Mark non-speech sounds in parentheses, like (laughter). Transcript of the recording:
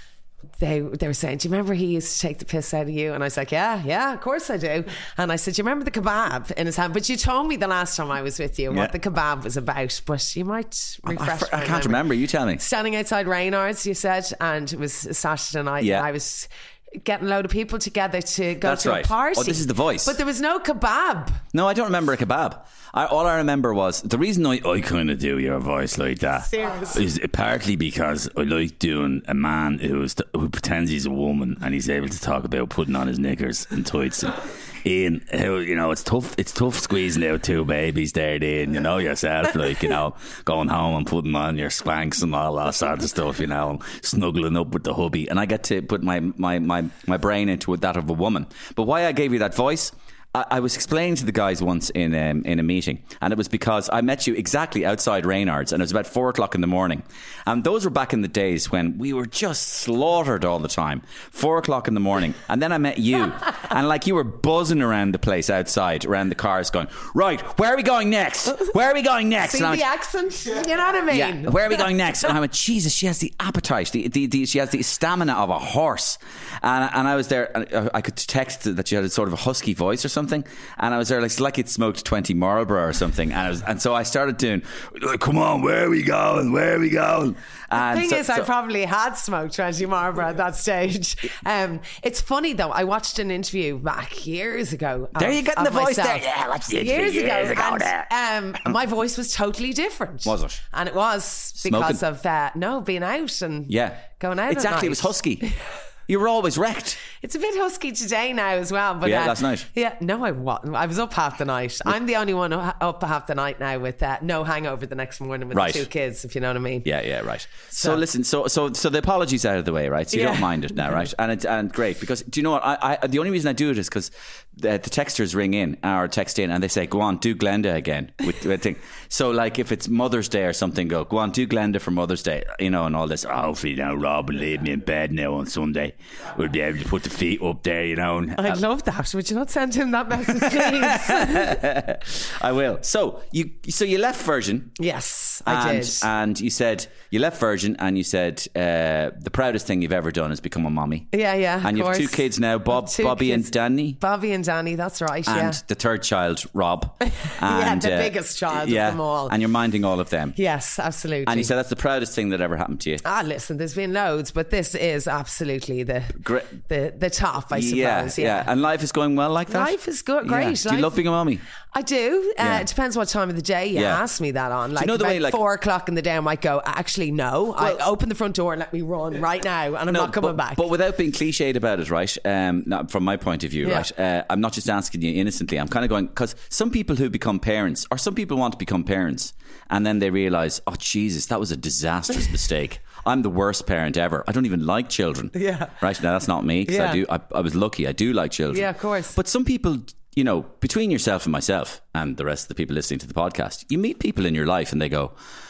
they they were saying, "Do you remember he used to take the piss out of you?" And I was like, "Yeah, yeah, of course I do." And I said, "Do you remember the kebab in his hand?" But you told me the last time I was with you what Yeah. the kebab was about. But you might I, refresh. fr- my I can't memory remember. You tell me. standing outside Reynard's, you said, and it was Saturday night. Yeah. I was getting a load of people together to go That's to right. a party. Oh, this is The Voice. But there was no kebab. No, I don't remember a kebab. I, all I remember was the reason I, I kind of do your voice like that Serious. is partly because I like doing a man who's who pretends he's a woman and he's able to talk about putting on his knickers and tights and in how you know it's tough it's tough squeezing out two babies there then you know yourself like you know going home and putting on your spanks and all that sort of stuff you know and snuggling up with the hubby and I get to put my my my, my brain into that of a woman but why I gave you that voice I, I was explaining to the guys once in um, in a meeting, and it was because I met you exactly outside Reynard's, and it was about four o'clock in the morning. And those were back in the days when we were just slaughtered all the time, four o'clock in the morning. And then I met you, and like you were buzzing around the place outside, around the cars, going, "Right, where are we going next? Where are we going next?" See And I went, the accent? You know what I mean? yeah. Where are we going next? And I went, Jesus, she has the appetite. The, the, the, she has the stamina of a horse. And, and I was there, and I- I could text that she had a sort of a husky voice or something. And I was there, like, it's like it smoked 20 Marlboro or something. And, I was, and so I started doing, like, come on, where are we going? Where are we going? And thing so- is, I so- probably had smoked Reggie Marlboro at that stage. Um, it's funny though. I watched an interview back years ago. There of- you get in of the voice there. myself. Yeah, I watched the interview years ago. years ago and, um, my voice was totally different. Was it? And it was because Smoking. of uh, no being out and yeah. going out. at Exactly. It was night. husky. You were always wrecked. It's a bit husky today now as well. But Yeah, uh, last night. Yeah, no, I was. I was up half the night. I'm the only one up half the night now with uh, no hangover the next morning with Right. the two kids. If you know what I mean. Yeah, yeah, right. So, So- listen, so so so the apologies out of the way, right? So you Yeah. don't mind it now, right? And it's and great because do you know what? I, I the only reason I do it is because the, the texters ring in or text in and they say, "Go on, do Glenda again." With, with thing. (laughs) So like if it's Mother's Day or something, go go on, do Glenda for Mother's Day, you know, and all this. Oh, hopefully now Rob will leave me in bed now on Sunday. We'll be able to put the feet up there, you know. (laughs) (laughs) And, I love that. Would you not send him that message, (laughs) please? I will. So you so you left Virgin. yes, I and, did. and you said you left Virgin, and you said uh, the proudest thing you've ever done is become a mommy. yeah, yeah. of and you have two course. kids now, Bob, Two Bobby, kids. and Danny, Bobby and Danny. That's right. yeah. and the third child, (laughs) Rob. And, uh, the biggest child of yeah, them all. And you're minding all of them. Yes, absolutely. And you said that's the proudest thing that ever happened to you. Ah, listen, there's been loads, but this is absolutely the Great. the the top, I suppose. Yeah, And life is going well like that. Life is go- Yeah. great. Do you Life- love being a mommy? I do. Yeah. Uh, it depends what time of the day you Yeah. ask me that on. Like, know the about way, like- four o'clock in the day, I might go. Actually, no. I open the front door and let me run right now, and I'm not coming but, back. But without being cliched about it, right? Um, not from my point of view, Yeah. right? Uh, I'm not just asking you innocently. I'm kind of going because some people who become parents, or some people want to become parents, and then they realize, oh Jesus, that was (laughs) a disastrous mistake. I'm the worst parent ever. I don't even like children. Yeah. Right now, that's not me. 'cause I Yeah. do. I, I was lucky. I do like children. Yeah, of course. But some people. You know, between yourself and myself and the rest of the people listening to the podcast, you meet people in your life and they go,